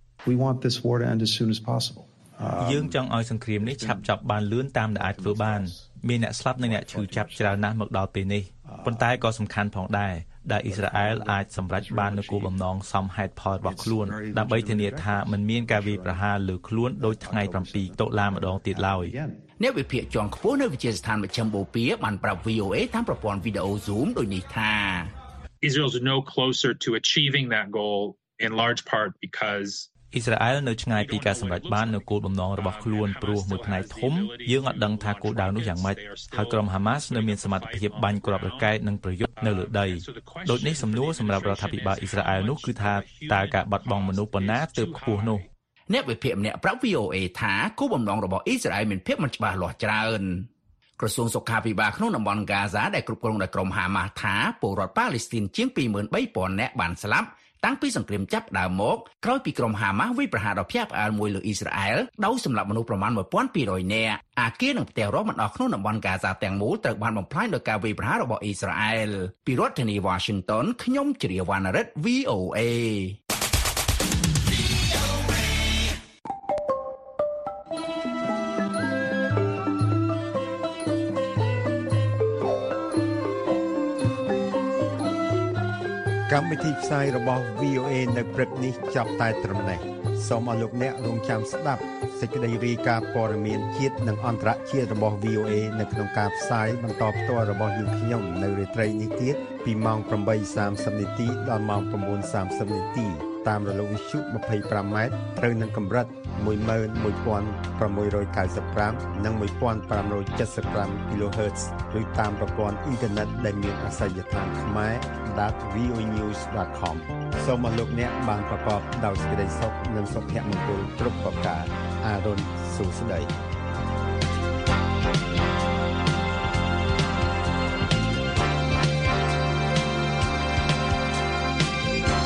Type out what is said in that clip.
We want this war to end as soon as possible យើងចង់ឲ្យសង្គ្រាមនេះឆាប់ចប់បានលឿនតាមដែលអាចធ្វើបានមានអ្នកស្លាប់និងអ្នកឈឺចាប់ច្រើនណាស់មកដល់ពេលនេះប៉ុន្តែក៏សំខាន់ផងដែរដែលអ៊ីស្រាអែលអាចសម្រេចបាននូវគោលបំណងសមហេតុផលរបស់ខ្លួនដើម្បីធានាថាមិនមានការវាយប្រហារលើខ្លួនដោយថ្ងៃ7តុលាម្ដងទៀតឡើយ អ្នកវិភាគជាន់ខ្ពស់នៅវិទ្យាស្ថានមជ្ឈិមបូព៌ាបានប្រាប់ VOA តាមប្រព័ន្ធវីដេអូ Zoom ដូចនេះថា Israel's no closer to achieving that goal in large part because អ៊ីស្រាអែលនៅឆ្ងាយពីការសម្រេចបាននូវគោលបំណងរបស់ខ្លួនព្រោះមួយផ្នែកធំយើងអត់ដឹងថាគោលដៅនោះយ៉ាងម៉េចហើយក្រុមហាម៉ាស់នៅមានសមត្ថភាពបាញ់គ្រាប់រ៉ុកែតនិងប្រយុទ្ធនៅលើដីដូចនេះសំណួរសម្រាប់រដ្ឋាភិបាលអ៊ីស្រាអែលនោះគឺថាតើការបាត់បង់មនុស្សប៉ុណ្ណាទើបខ្ពស់នោះ អ្នកវិភាគម្នាក់ប្រាប់ VOA ថាគោលបំណងរបស់អ៊ីស្រាអែលមានភាពមិនច្បាស់លាស់ច្រើនក្រសួងសុខាភិបាលក្នុងតំបន់ហ្គាហ្សាដែលគ្រប់គ្រងដោយក្រុមហាម៉ាស់ថាពលរដ្ឋប៉ាឡេស្ទីនជាង23000នាក់បានស្លាប់តាំងពីសង្គ្រាមចាប់ដើមមកក្រោយពីក្រុមហាម៉ាស់វាយប្រហារដ៏ភ្ញាក់ផ្អើលមួយលើអ៊ីស្រាអែលដោយសម្លាប់មនុស្សប្រមាណ1200នាក់អាគារនិងផ្ទះរាប់មិនអស់ក្នុងតំបន់ហ្គាហ្សាទាំងមូលត្រូវបានបំផ្លាញដោយការវាយប្រហាររបស់អ៊ីស្រាអែលពីរដ្ឋធានី Washington ខ្ញុំជ្រាវណ្ណរិទ្ធ VOA កម្មវិធីផ្សាយរបស់ VOA នៅព្រឹកនេះចាប់តែត្រឹមនេះសូមអរលោកអ្នករងចាំស្ដាប់សេចក្តីរាយការណ៍ព័ត៌មានជាតិនិងអន្តរជាតិរបស់ VOA នៅក្នុងការផ្សាយបន្តផ្ទាល់របស់យើងខ្ញុំនៅរាត្រីនេះទៀតពីម៉ោង8:30នាទីដល់ម៉ោង9:30នាទី តាមរលកវិទ្យុ 25m ត្រូវនឹងកម្រិត11695និង1575 kHz ឬតាមប្រព័ន្ធអ៊ីនធឺណិតដែលមានអាសយដ្ឋានខ្មែរ .voenews.com សូមអរលោកអ្នកបានប្រកបដោយសេចក្តីសុខនិងសុភមង្គលគ្រប់ប្រការអារុនសួស្តី